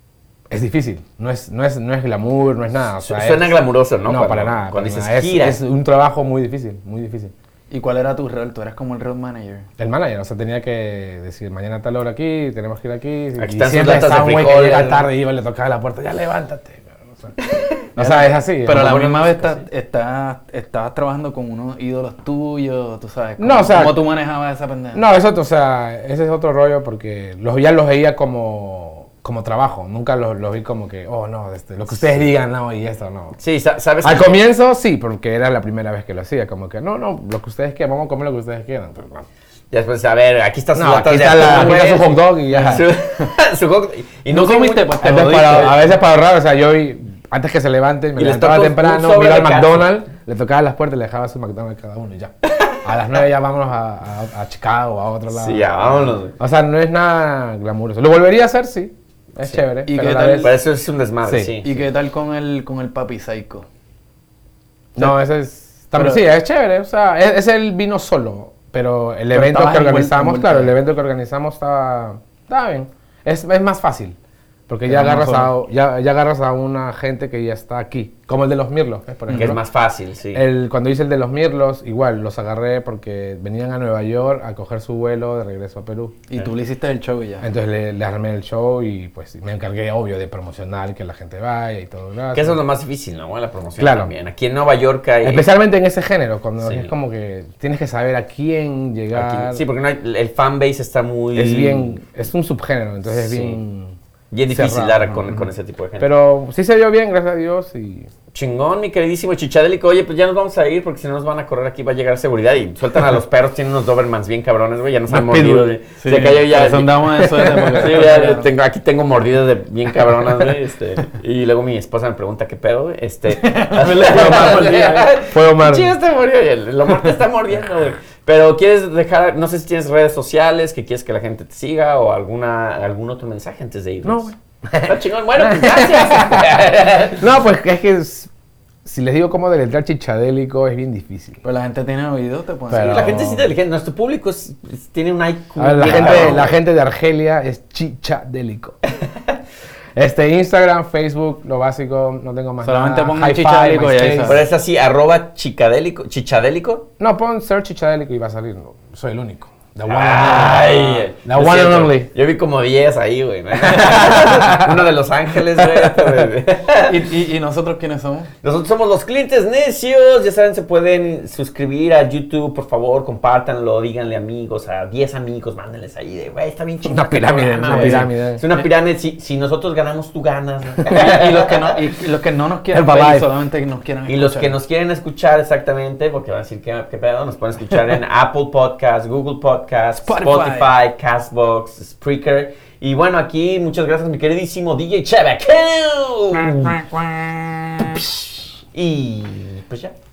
es difícil. No es, no es, no es glamour, no es nada. o sea, Suena es- glamuroso, ¿no? No, Cuando- para nada. Cuando para dices nada. Es- gira. Es, un trabajo muy difícil, muy difícil. ¿Y cuál era tu rol? Tú eras como el road manager. El manager, o sea, tenía que decir, mañana a tal hora aquí, tenemos que ir aquí. Aquí y están sus siempre latas de estaba un güey que frijoles, llega ¿no? tarde y iba, le tocaba la puerta, ya levántate. cabrón", O sea, o sea, es así. es Pero a una la buena- misma vez estás estás- estabas trabajando con unos ídolos tuyos, tú sabes. No, ¿cómo- o sea- ¿Cómo tú manejabas esa pendeja? No, eso, o sea, ese es otro rollo porque los, ya los veía como, como trabajo. Nunca los, los vi como que, oh, no, este, lo que ustedes digan, no, y esto, no. Sí, sa- sabes Al que- comienzo sí, porque era la primera vez que lo hacía, como que no, no, lo que ustedes quieran, vamos a comer lo que ustedes quieran. Pero, no, Ya después, a ver, aquí está su No, lata aquí de está, la, aquí atún, está su güey. hot dog y ya. Su- su hot- Y No comiste, muy- pues, te Entonces, jodiste. para- a veces para ahorrar, o sea, yo y- antes que se levanten, me Y les levantaba tocó un temprano, sobre me iba al de casa. McDonald's, le tocaba las puertas y le dejaba su McDonald's cada uno y ya. A las 9 ya vámonos a, a- a Chicago, a otro lado. Sí, ya, vámonos. güey. O sea, no es nada glamuroso. Lo volvería a hacer, sí. Es chévere. ¿Y pero qué a la tal? vez- Pero eso es un desmadre, sí. Sí. ¿Y qué tal con el, con el papi psycho? No, ese es. También, Pero- sí, es chévere. O sea, e-, es, es el vino solo. Pero el Pero evento estabas que envuel- organizamos, envuelto. claro, el evento que organizamos estaba, estaba bien. Es, es más fácil. Porque ya Era más agarras, a, ya, ya agarras a una gente que ya está aquí. Como el de los Mirlos, ¿ves? por Que ejemplo. es más fácil, sí. El, cuando hice el de los Mirlos, igual, los agarré porque venían a Nueva York a coger su vuelo de regreso a Perú. Y tú le hiciste el show y ya. Entonces le, le armé el show y pues me encargué, obvio, de promocionar que la gente vaya y todo. que eso es lo más difícil, ¿no? La promoción Claro. también. Aquí en Nueva York hay... Especialmente en ese género, cuando Sí. es como que tienes que saber a quién llegar. aquí- sí, porque no hay- el fan base está muy... Es bien, es un subgénero, entonces Sí. es bien. bien difícil cerrado, dar ¿no? con, con ese tipo de gente. Pero sí se dio bien, gracias a Dios. Y Chingón, mi queridísimo Chichadélico. Oye, pues ya nos vamos a ir porque si no nos van a correr aquí va a llegar seguridad y sueltan a los perros. Tienen unos Dobermans bien cabrones, güey. Ya nos han mordido. güey. Sí, Se cayó ya... por eso andamos de suerte, porque Sí, se ya cayó. tengo- aquí tengo mordidas de bien cabronas, güey. este, y luego mi esposa me pregunta qué pedo, güey. Este, Omar mordida, ¿eh? Fue Omar. Chido, este murió y el, el Omar te está mordiendo, güey. Pero quieres dejar, no sé si tienes redes sociales, que quieres que la gente te siga o alguna, algún otro mensaje antes de irnos. No, güey. Ah, chingón, bueno, pues gracias. No, pues es que es- si les digo cómo deletrear chichadélico es bien difícil. Pero la gente tiene oído, te pueden Pero- La gente es inteligente, nuestro público es- es- tiene un IQ. A ver, la, bien gente, cabrón, la güey. gente de Argelia es chichadélico. Este, Instagram, Facebook, lo básico, no tengo más Solamente nada. pongan Hi-Fi, chichadélico y ahí MySpace. sale. Pero es así, arroba chicadélico, chichadélico. No, pon search chichadélico y va a salir. no, soy el único. The one and only. Ay, The lo one and siento. only. Yo vi como 10 ahí, güey. ¿no? Uno de Los Ángeles, güey. otro de- ¿Y, y, y nosotros quiénes somos? Nosotros somos los clientes necios. Ya saben, se pueden suscribir a YouTube, por favor, compártanlo, díganle amigos, a 10 amigos, mándenles ahí de, güey, está bien chido. Una pirámide, una pirámide. Es una pirámide. Si, si nosotros ganamos, tú ganas. ¿no? Y, y los, que no, y, y los que no nos quieran Herbalife. ver y solamente nos quieran Y los escuchar. que nos quieren escuchar exactamente, porque van a decir que, pedo, nos pueden escuchar en Apple Podcast, Google Podcast, Spotify. Spotify. Castbox, Spreaker. Y bueno, aquí muchas gracias mi queridísimo DJ Chabacano. Y pues ya.